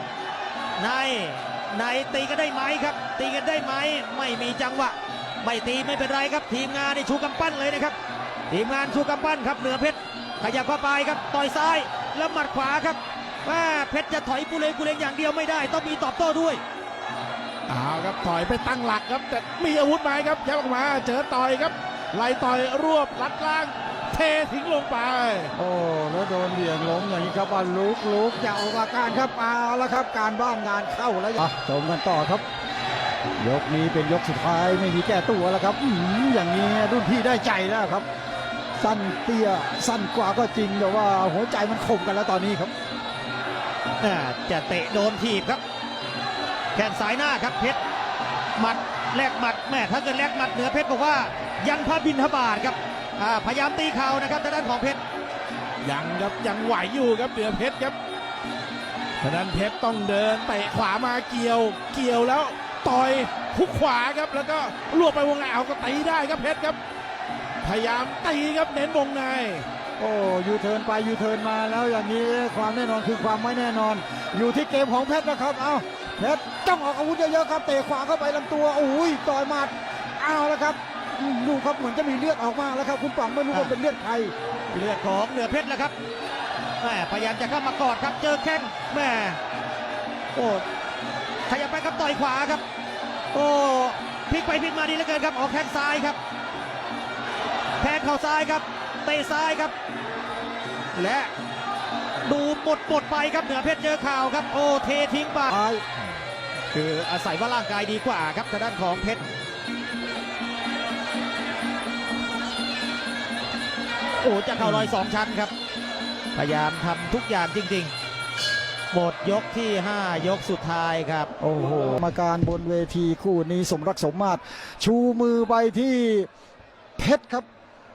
ในในตีกันได้ไหมครับ ตีกันได้ไหมไม่มีจังหวะไม่ตีไม่เป็นไรครับ ทีมงานนี่ชูกำปั้นเลยนะครับ ทีมงานชูกำปั้นครับเหนือเพชรขยับเข้าไปครับต่อยซ้ายแล้วหมัดขวาครับ ว่าเพชรจะถอยกุเลงกุเลงอย่างเดียวไม่ได้ ต้องมีตอบโต้ด้วยเอาครับถอยไปตั้งหลักครับแต่มีอาวุธไหมครับยับออกมาเจอต่อยครับไล่ต่อยรวบลัดล่าง เททิ้งลงไป โอ้แล้วโดนเบี่ยงล้มอย่างนี้ครับว่าลุกลุกอย่าออกอาการครับเอาแล้วครับ การบ้านงานเข้าแล้วอะชมกันต่อครับ ยกนี้เป็นยกสุดท้ายไม่มีแก้ตัวแล้วครับอื้อหืออย่างนี้รุ่นพี่ได้ใจแล้วครับ สั้นเตี้ยสั้นกว่าก็จริงแต่ว่าหัวใจมันคมกันแล้วตอนนี้ครับอ่า จะเตะโดนถีบครับ แขนซ้ายหน้าครับเพชรหมัดแลกหมัดแม่ถ้าเกิดแลกหมัดเหนือเพชรบอกว่ายันพระบินทบาทครับพยายามตีเข่านะครับทางด้านของเพชรยังครับยังไหวอยู่ครับเหนือเพชรครับทางด้านเพชรต้องเดินเตะขวามาเกี่ยว เกี่ยวแล้วต่อยทุกขวาครับ แล้วก็รวบไปวงในเอาก็ตีได้ครับเพชรครับ พยายามตีครับเน้นวงใน โอ้ยูเทิร์นไปยูเทิร์นมาแล้วอย่างนี้ความแน่นอนคือความไม่แน่นอน อยู่ที่เกมของเพชรนะครับเอาเพชรต้องออกอาวุธเยอะๆครับเตะขวาเข้าไปลำตัวโอ้ยต่อยหมัดเอาแล้วครับอืมดูครับเหมือนจะมีเลือดออกมาแล้วครับคุณป๋องไม่รู้ว่าเป็นเลือดใครเลือดของเหนือเพชรแล้วครับแม่พยายามจะเข้ามากอดครับเจอแข้งแม่โอ้ขยับไปครับต่อยขวาครับ โอ้พลิกไปพลิกมาดีเหลือเกินครับออกแข้งซ้ายครับแทงเข่าซ้ายครับ เตะซ้ายครับ และดูหมดหมดไปครับเหนือเพชรเจอข่าวครับ โอ้เททิ้งไปตายคืออาศัยว่าร่างกายดีกว่าครับทางด้านของเพชรโอ้จะเข้าลอยสองชั้นครับ พยายามทำทุกอย่างจริงๆ หมดยกที่ 5 ยกสุดท้ายครับ โอ้โหกรรมาการบนเวทีคู่นี้สมรักสมมาตรชูมือไปที่เพชรครับ